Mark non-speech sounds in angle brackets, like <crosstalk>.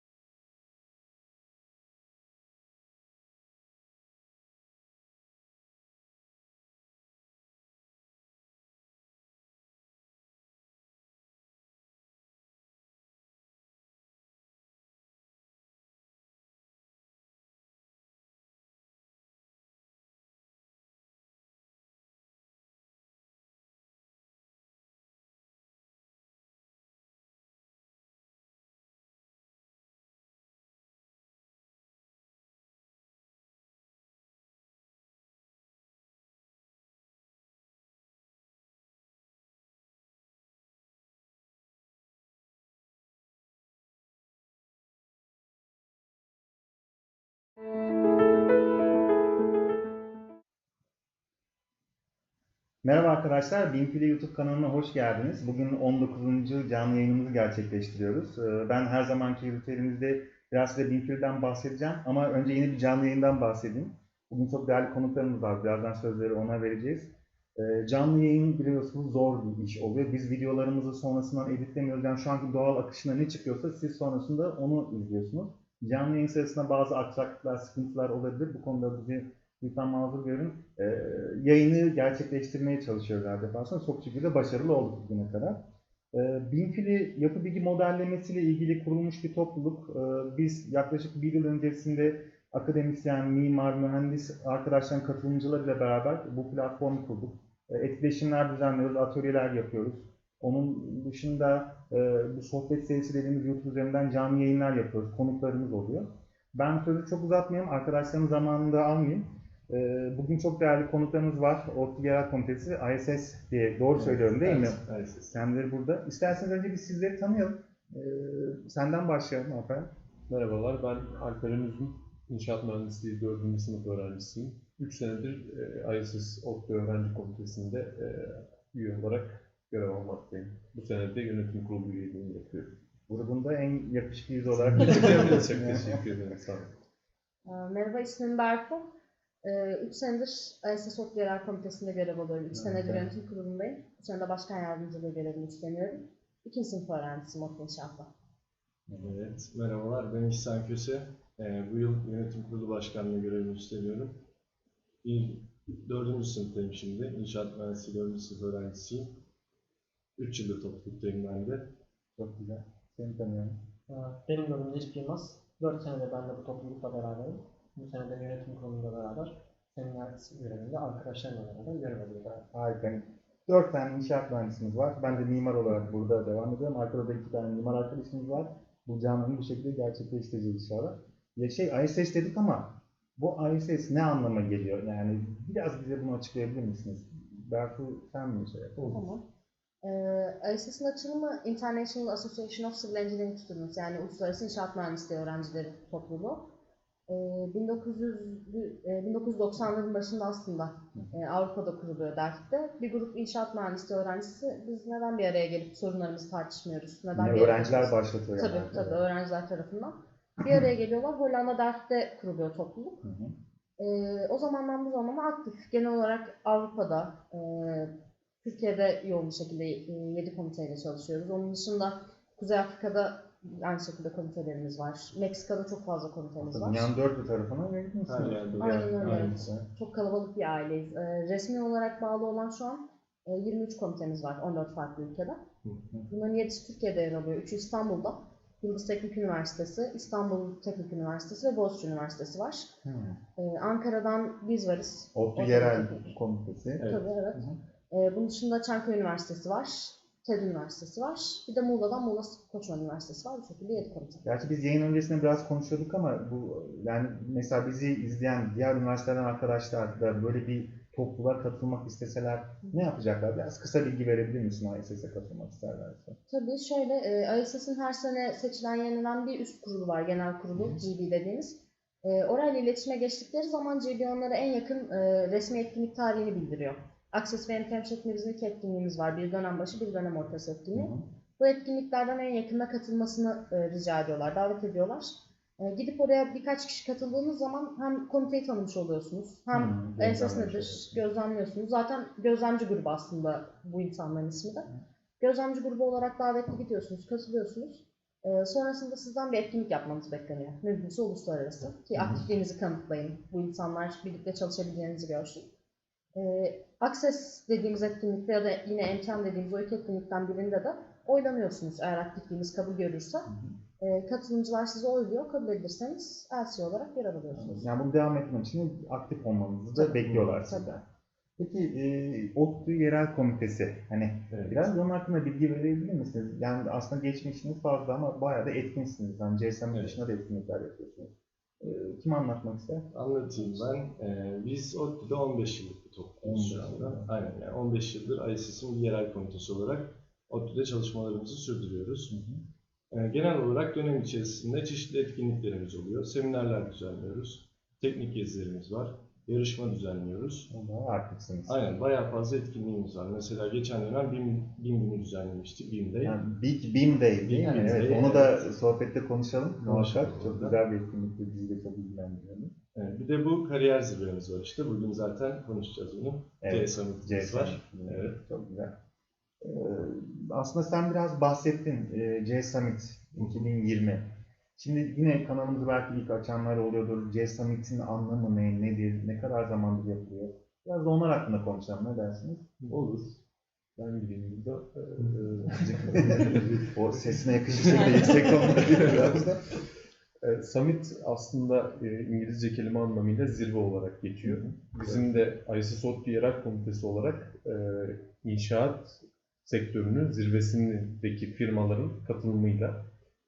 Merhaba arkadaşlar, Binfili YouTube kanalına hoş geldiniz. Bugün 19. canlı yayınımızı gerçekleştiriyoruz. Ee, Ben her zamanki ritüelimizde biraz size Binfili'den bahsedeceğim ama önce yeni bir canlı yayından bahsedeyim. Bugün çok değerli konuklarımız var, birazdan sözleri ona vereceğiz. Ee, Canlı yayın biliyorsunuz zor bir iş oluyor. Biz videolarımızı sonrasından editlemiyoruz. Yani şu anki doğal akışına ne çıkıyorsa siz sonrasında onu izliyorsunuz. Canlı yayın sırasında bazı aksaklıklar, sıkıntılar olabilir. Bu konuda bizi lütfen mazur görün. Ee, yayını gerçekleştirmeye çalışıyoruz her defasında. Çok şükür de başarılı olduk bugüne kadar. Ee, Binfili yapı bilgi modellemesiyle ilgili kurulmuş bir topluluk. Ee, biz yaklaşık bir yıl öncesinde akademisyen, mimar, mühendis arkadaşların katılımcılarıyla beraber bu platformu kurduk. Ee, etkileşimler düzenliyoruz, atölyeler yapıyoruz. Onun dışında e, bu sohbet serisi dediğimiz YouTube üzerinden canlı yayınlar yapıyoruz. Konuklarımız oluyor. Ben sözü çok uzatmayayım, arkadaşların zamanını da almayayım. Ee, Bugün çok değerli konuklarımız var. ODTÜ Genel Komitesi, ISS diye doğru söylüyorum değil mi? Evet, evet. Kendileri burada. İsterseniz önce biz sizleri tanıyalım. Ee, senden başlayalım Alper. Merhabalar, ben Alperen Üzüm. İnşaat Mühendisliği 4. sınıf öğrencisiyim. 3 senedir e, ISS ODTÜ Öğrenci Komitesi'nde e, üye olarak görev almaktayım. Bu sene de yönetim kurulu üyeliğini yapıyorum. Grubunda en yakışıklı yüz olarak Çok teşekkür ederim, sağ olun. Ee, Merhaba, ismim Berfu. 3 senedir ISS ODTÜ Yerel Komitesi'nde görev alıyorum. 3 senedir Evet. yönetim kurulundayım. Bu sene de başkan yardımcılığı görevini üstleniyorum. İkinci sınıf öğrencisiyim ODTÜ İnşaat'ta. Evet, merhabalar. Ben İhsan Köse. Ee, bu yıl yönetim kurulu başkanlığı görevini üstleniyorum. Bir, dördüncü sınıftayım şimdi. İnşaat mühendisliği dördüncü sınıf öğrencisiyim. Üç yıldır topluluktayım ben de. Çok güzel. Seni tanıyorum. Ee, Benim adım Necip Yılmaz. 4 senedir ben de bu toplulukla beraberim. Bu sene de yönetim kurulunda beraber seminer görevinde arkadaşlarımla beraber görev alıyorum. Harika. Dört tane inşaat mühendisimiz var. Ben de mimar olarak burada devam ediyorum. Arkada da iki tane mimar arkadaşımız var. Bu canlıyı bu şekilde gerçekleştireceğiz inşallah. Ya şey ISS dedik ama bu ISS ne anlama geliyor? Yani biraz bize bunu açıklayabilir misiniz? Berfu sen mi şey yapalım? Tamam. Ee, ISS'in açılımı International Association of Civil Engineering Students yani Uluslararası İnşaat Mühendisliği Öğrencileri topluluğu. Ee, 1900'lü- e, 1990'ların başında aslında e, Avrupa'da kuruluyor derste. Bir grup inşaat mühendisliği öğrencisi biz neden bir araya gelip sorunlarımızı tartışmıyoruz? Neden Yine bir öğrenciler başlatıyor. Tabii yani. tabii öğrenciler tarafından. Bir araya geliyorlar. Hollanda derste kuruluyor topluluk. Hı hı. Ee, o zamandan bu zamana aktif. Genel olarak Avrupa'da, e, Türkiye'de yoğun bir şekilde e, 7 komiteyle çalışıyoruz. Onun dışında Kuzey Afrika'da aynı şekilde komitelerimiz var. Meksika'da çok fazla komitemiz var. Dünyanın dört bir tarafına yerde. Aynen öyle. Aynen. Çok kalabalık bir aileyiz. Ee, resmi olarak bağlı olan şu an e, 23 komitemiz var 14 farklı ülkede. Hı Bunların 7'si Türkiye'de yer alıyor. 3'ü İstanbul'da. Yıldız Teknik Üniversitesi, İstanbul Teknik Üniversitesi ve Boğaziçi Üniversitesi var. Hı. Ee, Ankara'dan biz varız. ODTÜ Yerel. Komitesi. Evet. Tabii evet. Hı Ee, bunun dışında Çankaya Üniversitesi var. TED Üniversitesi var. Bir de Muğla'dan Muğla Koçman Üniversitesi var. Bu şekilde 7 komite. Gerçi biz yayın öncesinde biraz konuşuyorduk ama bu yani mesela bizi izleyen diğer üniversitelerden arkadaşlar da böyle bir topluluğa katılmak isteseler ne yapacaklar? Biraz kısa bilgi verebilir misin ISS'e katılmak isterlerse? Tabii şöyle, e, ISS'in her sene seçilen yenilen bir üst kurulu var, genel kurulu, GB dediğimiz. E, orayla iletişime geçtikleri zaman GB onlara en yakın e, resmi etkinlik tarihini bildiriyor. Access ve MTM şeklinde iki etkinliğimiz var. Bir dönem başı, bir dönem ortası etkinliği. Bu etkinliklerden en yakında katılmasını e, rica ediyorlar, davet ediyorlar. E, gidip oraya birkaç kişi katıldığınız zaman hem komiteyi tanımış oluyorsunuz, hem Hmm, gözlemlemiş nedir gözlemliyorsunuz. Zaten gözlemci grubu aslında bu insanların ismi de. Gözlemci grubu olarak davetli gidiyorsunuz, katılıyorsunuz. E, sonrasında sizden bir etkinlik yapmanız bekleniyor. Mümkünse uluslararası. Ki Hı hı. aktifliğinizi kanıtlayın. Bu insanlar birlikte çalışabileceğinizi görsün. E, Access dediğimiz etkinlikte ya da yine MTM dediğimiz o iki etkinlikten birinde de oylanıyorsunuz eğer aktifliğiniz kabul görürse. E, katılımcılar sizi oyluyor. Kabul edilirseniz LC olarak yer alıyorsunuz. Yani bunu devam etmek için aktif olmanızı da bekliyorlar sizden. Peki e, ODTÜ Yerel Komitesi, hani Evet. biraz onun hakkında bilgi verebilir misiniz? Yani aslında geçmişiniz fazla ama bayağı da etkinsiniz. Yani CSM Evet. dışında da etkinlikler yapıyorsunuz. E, kim anlatmak ister? Anlatayım ben. Ee, biz ODTÜ'de 15 yıllık bir topluluğuz şu 15 anda. Aynen yani 15 yıldır ISS'in bir yerel komitesi olarak ODTÜ'de çalışmalarımızı sürdürüyoruz. Ee, Genel olarak dönem içerisinde çeşitli etkinliklerimiz oluyor. Seminerler düzenliyoruz. Teknik gezilerimiz var. Yarışma düzenliyoruz. Bayağı aktifsiniz. Aynen bayağı fazla etkinliğimiz var. Mesela geçen dönem BİM, BİM günü düzenlemiştik. BİM'de. Yani Big Beam Day değil mi? Beam Evet, Day, onu da evet. sohbette konuşalım. Muhakkak çok orada. güzel bir etkinlikti. Bizi de çok ilgilendiriyor. Evet, bir de bu kariyer zirvemiz var işte. Bugün zaten konuşacağız bunu. Evet, C Summit'imiz C var. Evet. Çok güzel. Ee, aslında sen biraz bahsettin ee, C Summit 2020. Şimdi yine kanalımızı belki ilk açanlar oluyordur. C Summit'in anlamı ne, nedir, ne kadar zamandır yapılıyor? Biraz da onlar hakkında konuşalım. Ne dersiniz? Olur. Ben gireyim burada. <laughs> o sesine yakışır şekilde yüksek olmalı biraz da. E, Summit aslında e, İngilizce kelime anlamıyla zirve olarak geçiyor. Bizim de ISSOT Yerel Komitesi olarak e, inşaat sektörünün zirvesindeki firmaların katılımıyla